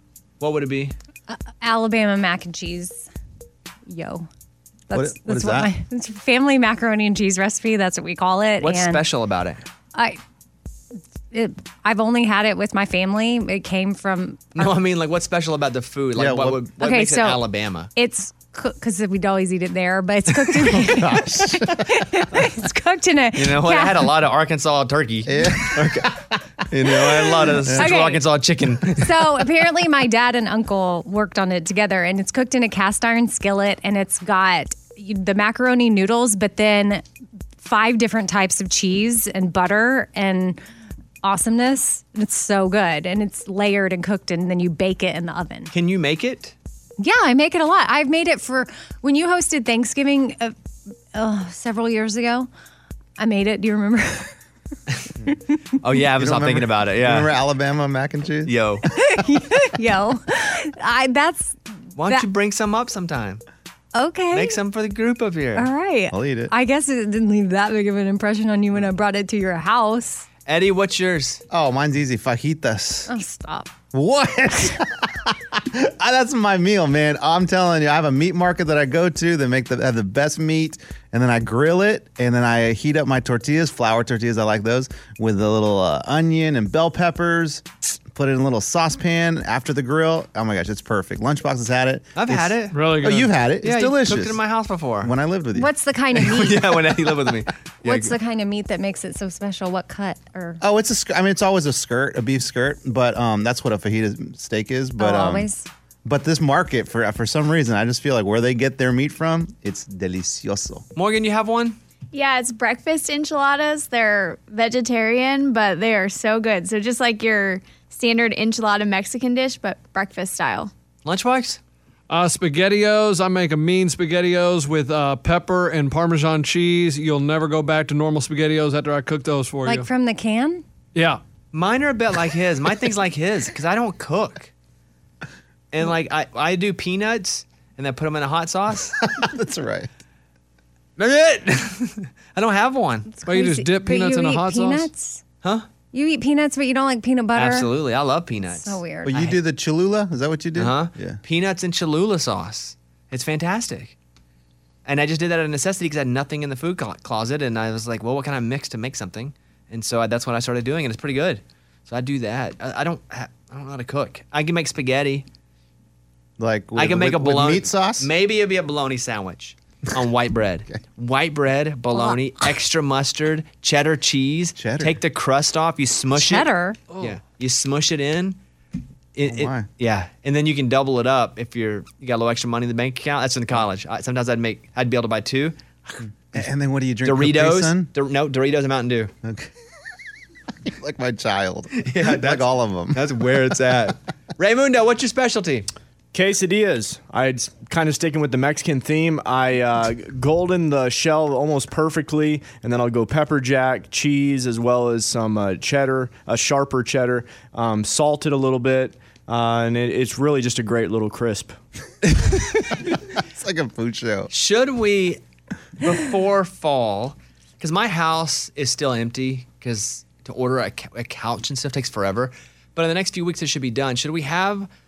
what would it be? Alabama mac and cheese. Yo. That's, What- what that's is what that? my it's family macaroni and cheese recipe. That's what we call it. What's and special about it? I, it, I've only had it with my family. It came from No, I mean like what's special about the food? Like Yeah, what, what- would what Okay, makes so- it Alabama? it's cooked because we'd always eat it there, but it's cooked in it's cooked in a Oh, You know what? I had a lot of Arkansas turkey. You know, I had a lot of. Central Okay. Arkansas chicken. So apparently, my dad and uncle worked on it together, and it's cooked in a cast iron skillet, and it's got the macaroni noodles, but then five different types of cheese and butter and awesomeness. It's so good, and it's layered and cooked, and then you bake it in the oven. Can you make it? Yeah, I make it a lot. I've made it for when you hosted Thanksgiving uh, uh, several years ago. I made it. Do you remember? Oh yeah, I was not remember- thinking about it. You Remember Yeah. Alabama mac and cheese? Yo. Yo, I that's Why don't That- you bring some up sometime? okay. Make some for the group up here. All right. I'll eat it. I guess it didn't leave that big of an impression on you when I brought it to your house. Eddie, what's yours? Oh, mine's easy. Fajitas. Oh, stop. What? Ah, That's my meal, man. I'm telling you, I have a meat market that I go to that make the have the best meat, and then I grill it, and then I heat up my tortillas, flour tortillas. I like those with a little uh, onion and bell peppers. Put it in a little saucepan after the grill. Oh my gosh, it's perfect. Lunchbox has had it. I've It's- had it. Really Oh, good. you've had it. Yeah, it's you delicious. Cooked it in my house before. when I lived with you. What's the kind of meat? yeah, when Eddie lived with me. Yeah, What's the kind of meat that makes it so special? What cut or Oh, it's a. sk- I mean, it's always a skirt, a beef skirt, but um, that's what a fajita steak is. But Oh, um, always? But this market for for some reason, I just feel like where they get their meat from, it's delicioso. Morgan, you have one? Yeah, it's breakfast enchiladas. They're vegetarian, but they are so good. So just like your standard enchilada Mexican dish, but breakfast style. Lunchbox? Uh, spaghettios. I make a mean spaghettios with uh, pepper and Parmesan cheese. You'll never go back to normal spaghettios after I cook those for like you. from the can? yeah. Mine are a bit like his. My thing's like his because I don't cook. And like I, I do peanuts and then put them in a hot sauce. That's right. That's it. I don't have one. It's But you just crazy. dip But peanuts you in a eat hot sauce? peanuts? Huh? You eat peanuts, but you don't like peanut butter. Absolutely. I love peanuts. So weird. But you do the Cholula? Is that what you do? Huh? Yeah. Peanuts and Cholula sauce. It's fantastic. And I just did that out of necessity because I had nothing in the food clo- closet, and I was like, "Well, what can I mix to make something?" And so I, that's when I started doing, it. it's pretty good. So I do that. I, I don't. ha- I don't know how to cook. I can make spaghetti. Like with, I can make with- a with bologna meat sauce. Maybe it'd be a bologna sandwich on white bread. White bread, bologna, extra mustard, cheddar cheese. Cheddar. Take the crust off. You smush Cheddar. it. Oh. Yeah. You smush it in. It, Oh, it- my. yeah, and then you can double it up if you're you got a little extra money in the bank account. That's in college. I, sometimes I'd make I'd be able to buy two A- And then what do you drink? Capri Doritos. Sun? Dor- no Doritos and Mountain Dew. Okay. like my child. Yeah, like that's- all of them. That's where it's at. Raymundo, what's your specialty? Quesadillas. I'd kind of sticking with the Mexican theme. I uh, golden the shell almost perfectly, and then I'll go pepper jack, cheese, as well as some uh, cheddar, a sharper cheddar, um, salted a little bit, uh, and it, it's really just a great little crisp. It's like a food show. Should we, before fall, because my house is still empty, because to order a, cou- a couch and stuff takes forever. But in the next few weeks, it should be done. Should we have,